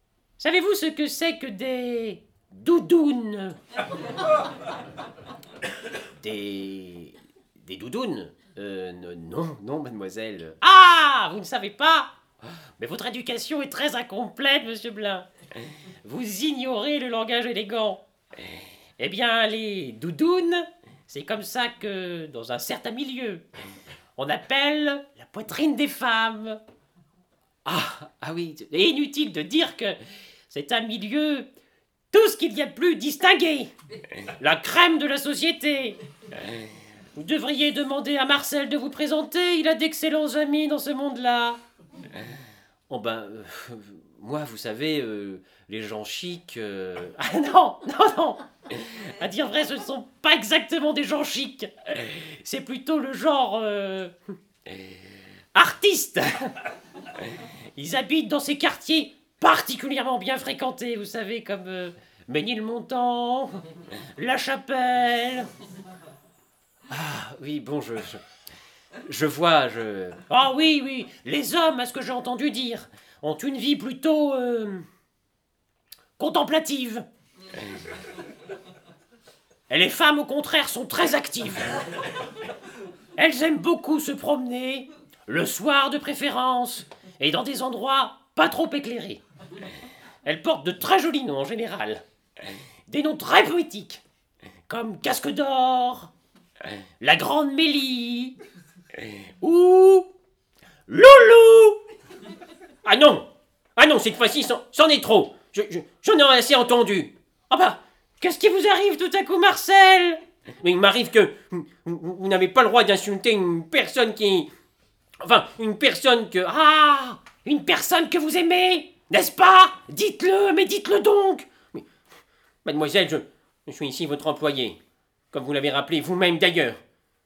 savez-vous ce que c'est que des doudounes Des. Des doudounes Euh, n- non, non, mademoiselle. Ah Vous ne savez pas Ah, Mais votre éducation est très incomplète, monsieur Blin. Vous ignorez le langage élégant. Eh bien, les doudounes, c'est comme ça que, dans un certain milieu, on appelle la poitrine des femmes. Ah, ah oui, et inutile de dire que c'est un milieu tout ce qu'il y a de plus distingué. La crème de la société. Vous devriez demander à Marcel de vous présenter, il a d'excellents amis dans ce monde-là. Oh ben, euh, moi, vous savez, euh, les gens chics... euh, Ah non, non, non À dire vrai, ce ne sont pas exactement des gens chics. C'est plutôt le genre... euh, Artiste Ils habitent dans ces quartiers particulièrement bien fréquentés, vous savez, comme euh, Ménilmontant, La Chapelle... Ah, Oui, bon, je. Je, je vois, je. Ah oui, oui, les hommes, à ce que j'ai entendu dire, ont une vie plutôt. euh, contemplative. Et les femmes, au contraire, sont très actives. Elles aiment beaucoup se promener, le soir de préférence, et dans des endroits pas trop éclairés. Elles portent de très jolis noms en général. Des noms très poétiques, comme Casque d'or, la grande Mélie ou Loulou. Ah non, ah non, cette fois-ci, c'en c'en est trop. Je- je- J'en ai assez entendu. Ah bah, qu'est-ce qui vous arrive tout à coup, Marcel Mais il m'arrive que vous, vous- vous n'avez pas le droit d'insulter une personne qui, enfin, une personne que ah, une personne que vous aimez, n'est-ce pas Dites-le, mais dites-le donc. Mais, mademoiselle, je, je suis ici votre employé comme vous l'avez rappelé vous-même d'ailleurs.